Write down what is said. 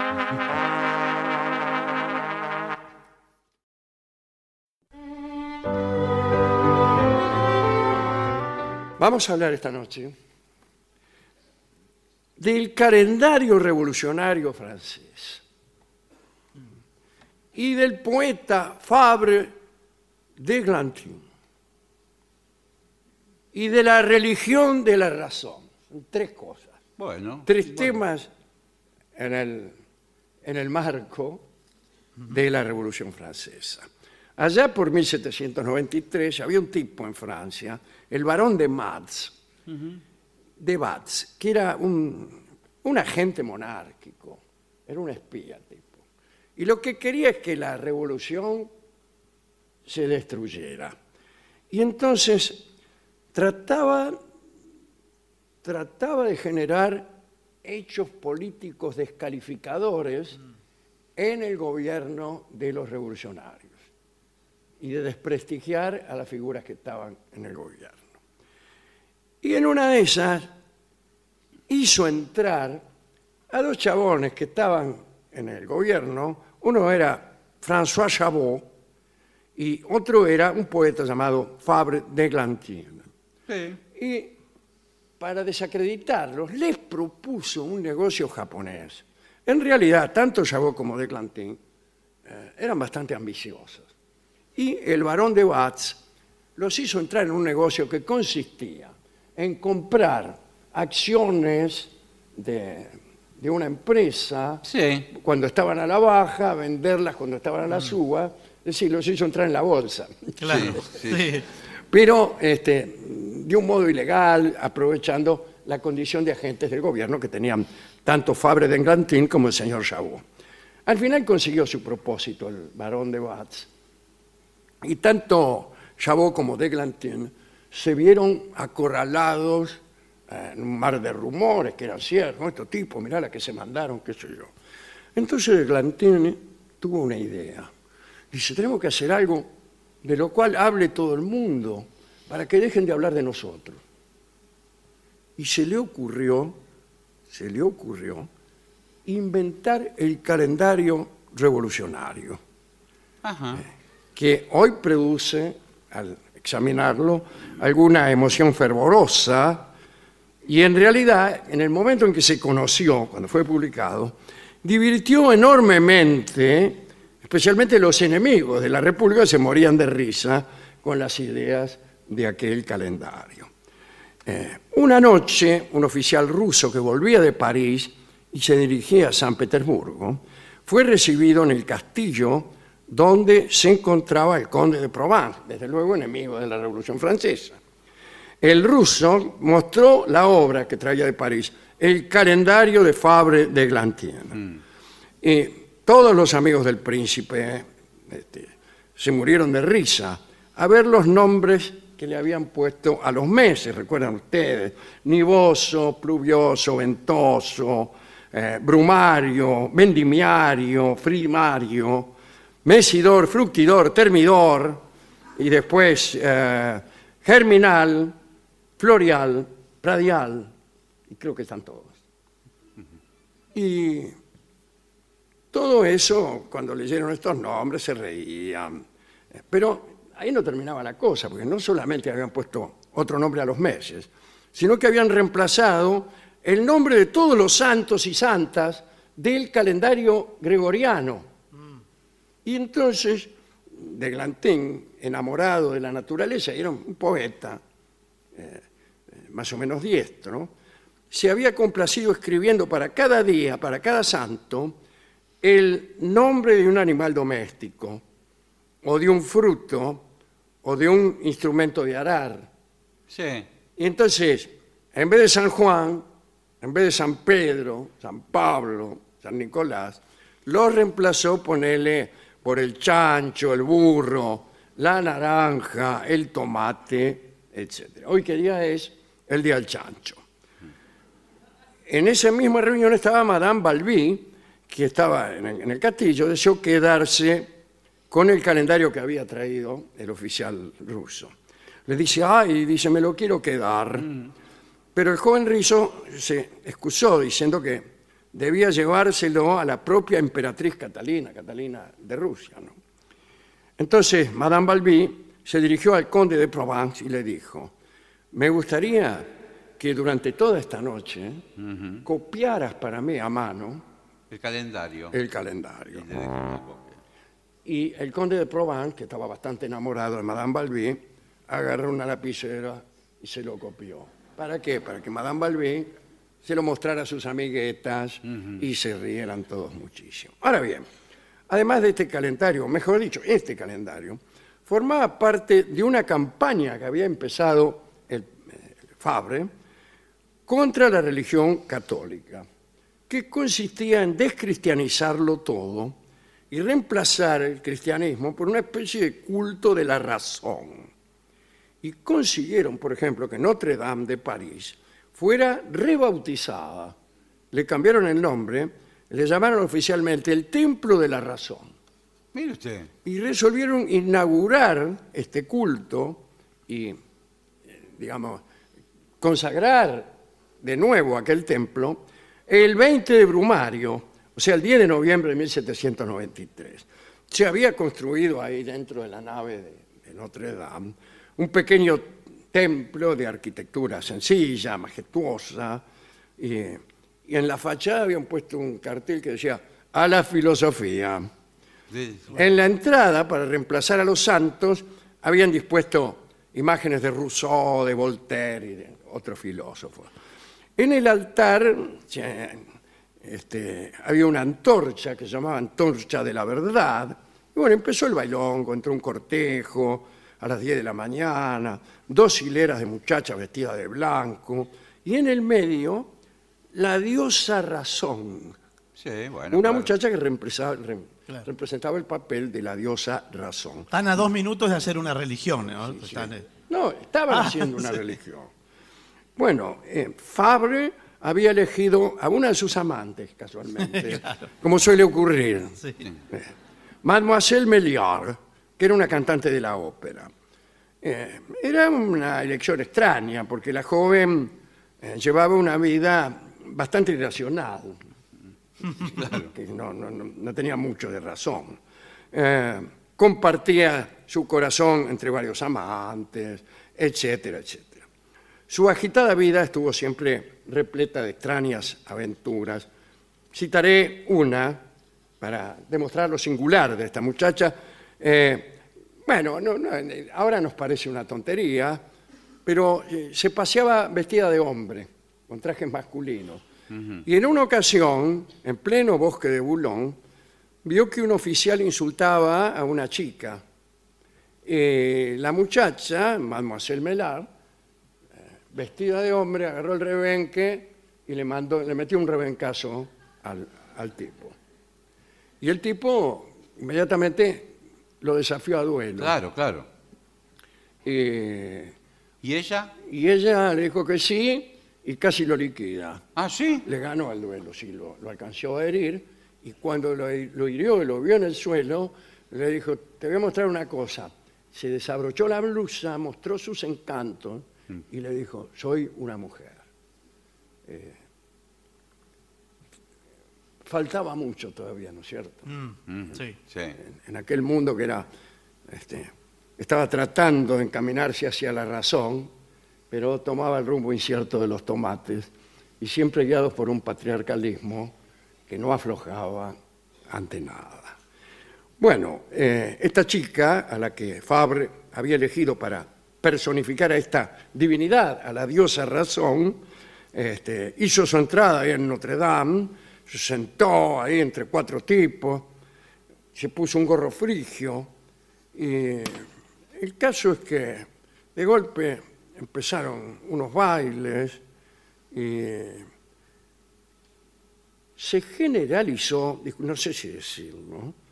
Vamos a hablar esta noche del calendario revolucionario francés y del poeta Fabre de Glantin y de la religión de la razón. Tres cosas. Bueno. tres temas en el, en el marco de la Revolución Francesa. Allá por 1793 había un tipo en Francia, el barón de Matz, de Batz, que era un, un agente monárquico, era un espía tipo. Y lo que quería es que la revolución se destruyera. Y entonces trataba, trataba de generar hechos políticos descalificadores en el gobierno de los revolucionarios y de desprestigiar a las figuras que estaban en el gobierno. Y en una de esas hizo entrar a dos chabones que estaban en el gobierno. Uno era François Chabot y otro era un poeta llamado Fabre d'Eglantine. Y para desacreditarlos les propuso un negocio japonés. En realidad, tanto Chabot como Declantín eran bastante ambiciosos. Y el barón de Watts los hizo entrar en un negocio que consistía en comprar acciones de, de una empresa Sí. cuando estaban a la baja, venderlas cuando estaban a la suba, es decir, los hizo entrar en la bolsa. Claro. sí. Sí. Pero este, de un modo ilegal, aprovechando la condición de agentes del gobierno que tenían tanto Fabre de Englantín como el señor Chabot. Al final consiguió su propósito el barón de Watts. Y tanto Chabot como de Englantín se vieron acorralados eh, en un mar de rumores que eran ciertos. Estos tipos, mirá la que se mandaron, qué sé yo. Entonces de Englantín tuvo una idea. Dice, tenemos que hacer algo de lo cual hable todo el mundo para que dejen de hablar de nosotros. Y se le ocurrió, se le ocurrió inventar el calendario revolucionario Ajá. que hoy produce, al examinarlo, alguna emoción fervorosa y en realidad, en el momento en que se conoció, cuando fue publicado, divirtió enormemente, especialmente los enemigos de la República se morían de risa con las ideas de aquel calendario. Eh, una noche, un oficial ruso que volvía de París y se dirigía a San Petersburgo, fue recibido en el castillo donde se encontraba el conde de Provence, desde luego enemigo de la Revolución Francesa. El ruso mostró la obra que traía de París, el calendario de Fabre de Glantien. Y todos los amigos del príncipe este, se murieron de risa a ver los nombres que le habían puesto a los meses, recuerdan ustedes, nivoso, pluvioso, ventoso, eh, brumario, vendimiario, frimario, mesidor, fructidor, termidor, y después eh, germinal, florial, radial, y creo que están todos. Y todo eso, cuando leyeron estos nombres, se reían. Eh, Pero ahí no terminaba la cosa, porque no solamente habían puesto otro nombre a los meses, sino que habían reemplazado el nombre de todos los santos y santas del calendario gregoriano. Y entonces, de Glantín, enamorado de la naturaleza, y era un poeta, eh, eh, más o menos diestro, se había complacido escribiendo para cada día, para cada santo, el nombre de un animal doméstico, o de un fruto, o de un instrumento de arar. Sí. Y entonces, en vez de San Juan, en vez de San Pedro, San Pablo, San Nicolás, lo reemplazó, ponele, por el chancho, el burro, la naranja, el tomate, etc. Hoy qué día es el día del chancho. En esa misma reunión estaba Madame Balbi, que estaba en el, en el castillo, deseó quedarse con el calendario que había traído el oficial ruso. Le dice, ay, dice, me lo quiero quedar. Pero el joven Rizo se excusó diciendo que debía llevárselo a la propia emperatriz Catalina, Catalina de Rusia. ¿no? Entonces, Madame Balbi se dirigió al conde de Provence y le dijo, me gustaría que durante toda esta noche copiaras para mí a mano El calendario. el calendario. De- Y el conde de Provence, que estaba bastante enamorado de Madame Balbi, agarró una lapicera y se lo copió. ¿Para qué? Para que Madame Balbi se lo mostrara a sus amiguetas y se rieran todos muchísimo. Ahora bien, además de este calendario, mejor dicho, este calendario, formaba parte de una campaña que había empezado el, eh, el Fabre contra la religión católica, que consistía en descristianizarlo todo y reemplazar el cristianismo por una especie de culto de la razón y consiguieron, por ejemplo, que Notre Dame de París fuera rebautizada. Le cambiaron el nombre, le llamaron oficialmente el Templo de la Razón Mire usted. y resolvieron inaugurar este culto y, eh, digamos, consagrar de nuevo aquel templo el 20 de Brumario, o sea, el 10 de noviembre de 1793. Se había construido ahí dentro de la nave de, de Notre Dame un pequeño templo de arquitectura sencilla, majestuosa, y, eh, y en la fachada habían puesto un cartel que decía, a la filosofía. Sí. En la entrada, para reemplazar a los santos, habían dispuesto imágenes de Rousseau, de Voltaire y de otros filósofos. En el altar se- este, había una antorcha que se llamaba antorcha de la verdad. Y bueno, empezó el bailongo, entró un cortejo a las 10 de la mañana, dos hileras de muchachas vestidas de blanco, y en el medio la diosa razón Sí, bueno. una claro. muchacha que reemplaza- re- Claro. representaba el papel de la diosa razón. Están a dos minutos de hacer una religión, ¿no? Están, eh, No, estaba Ah, haciendo una sí. religión. Bueno, eh, Fabre había elegido a una de sus amantes, casualmente, como suele ocurrir, sí. Mademoiselle Melior, que era una cantante de la ópera. Eh, era una elección extraña, porque la joven eh, llevaba una vida bastante irracional. que no, no- no- no tenía mucho de razón. Eh, compartía su corazón entre varios amantes, etcétera, etcétera. Su agitada vida estuvo siempre repleta de extrañas aventuras. Citaré una para demostrar lo singular de esta muchacha. Eh, bueno, no- no, eh, ahora nos parece una tontería, pero eh, se paseaba vestida de hombre, con trajes masculinos. Y en una ocasión, en pleno bosque de Boulogne, vio que un oficial insultaba a una chica. Eh, la muchacha, Mademoiselle Melar, vestida de hombre, agarró el rebenque y le mandó, le metió un rebencazo al, al tipo. Y el tipo inmediatamente lo desafió a duelo. Claro, claro. Eh, ¿Y ella? y ella le dijo que sí y casi lo liquida. Ah, sí. Le ganó el duelo, sí, lo, lo alcanzó a herir y cuando lo, lo hirió y lo vio en el suelo, le dijo, te voy a mostrar una cosa. Se desabrochó la blusa, mostró sus encantos y le dijo, soy una mujer. Eh, faltaba mucho todavía, ¿no es cierto? Mm, sí. Sí. En aquel mundo que era, este, estaba tratando de encaminarse hacia la razón, pero tomaba el rumbo incierto de los tomates y siempre guiados por un patriarcalismo que no aflojaba ante nada. Bueno, eh, esta chica a la que Fabre había elegido para personificar a esta divinidad, a la diosa razón, este, hizo su entrada ahí en Notre Dame, se sentó ahí entre cuatro tipos, se puso un gorro frigio y el caso es que de golpe empezaron unos bailes y se generalizó, no sé si decirlo,